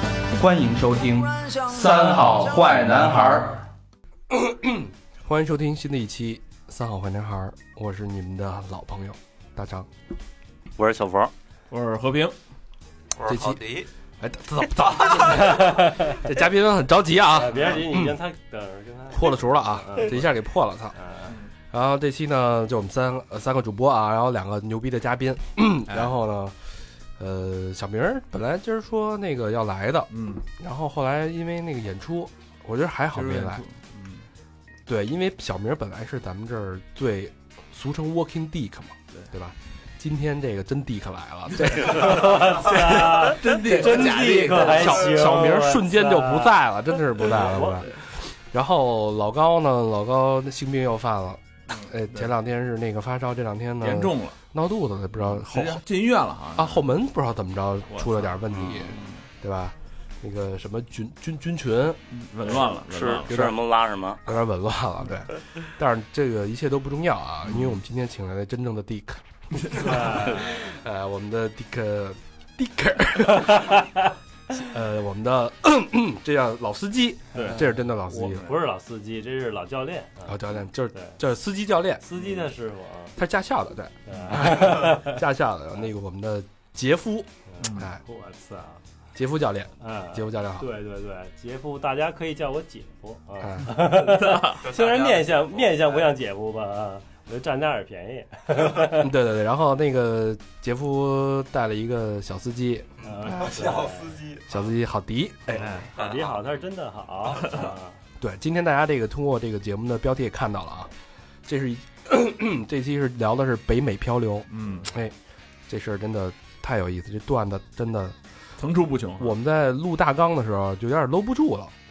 欢迎收听《三好坏男孩儿欢迎收听新的一期《三好坏男孩》，我是你们的老朋友大张。我是小冯，我是和平，这期哎，怎么怎么？这嘉宾们很着急啊，别着急，你跟他等着跟他 破了除了啊，嗯这一下给破了，操！然后这期呢，就我们三呃三个主播啊，然后两个牛逼的嘉宾， 然后呢，呃，小明儿本来今儿说那个要来的，嗯，然后后来因为那个演出，我觉得还好没来。对，因为小明本来是咱们这儿最俗称 walking dick 嘛，对对吧？今天这个真 dick 来了，这真的真的可还小行，小明瞬间就不我操，在了，真的是不在了，不在了。然后老高呢，老高那性病又犯了，哎，前两天是那个发烧，这两天呢嗯严重了，闹肚子了，不知道直后接进医院了好啊像后门不知道怎么着我操嗯出了点问题，对吧？那个什么菌菌菌群紊乱了，吃有吃点什么拉什么，有点紊乱了，对。但是这个一切都不重要啊，因为我们今天请来了真正的 Dick，呃，我们的 Dick Dick，呃， 我们的 这样老司机，对这是真的老司 嗯我机，不是老司机，这是老教练。老啊，教练，就是对，就是司机教练，司机的师傅啊他是驾校的，对，对 啊。驾校的那个我们的杰夫，哎，我操！杰夫教练，啊嗯，杰夫教练好，对对对，杰夫，大家可以叫我姐夫啊。哎，虽然面相面相不像姐夫吧，啊，我就占那点便宜。对嗯对对，然后那个杰夫带了一个小司机，啊，小司机，小司机好迪，哎，好你好，他是真的好。啊对，今天大家这个通过这个节目的标题也看到了啊，这是一 这期是聊的是北美漂流，嗯，哎，这事儿真的太有意思，这段子真嗯的，层出不穷，我们在录大纲的时候就有点搂不住了，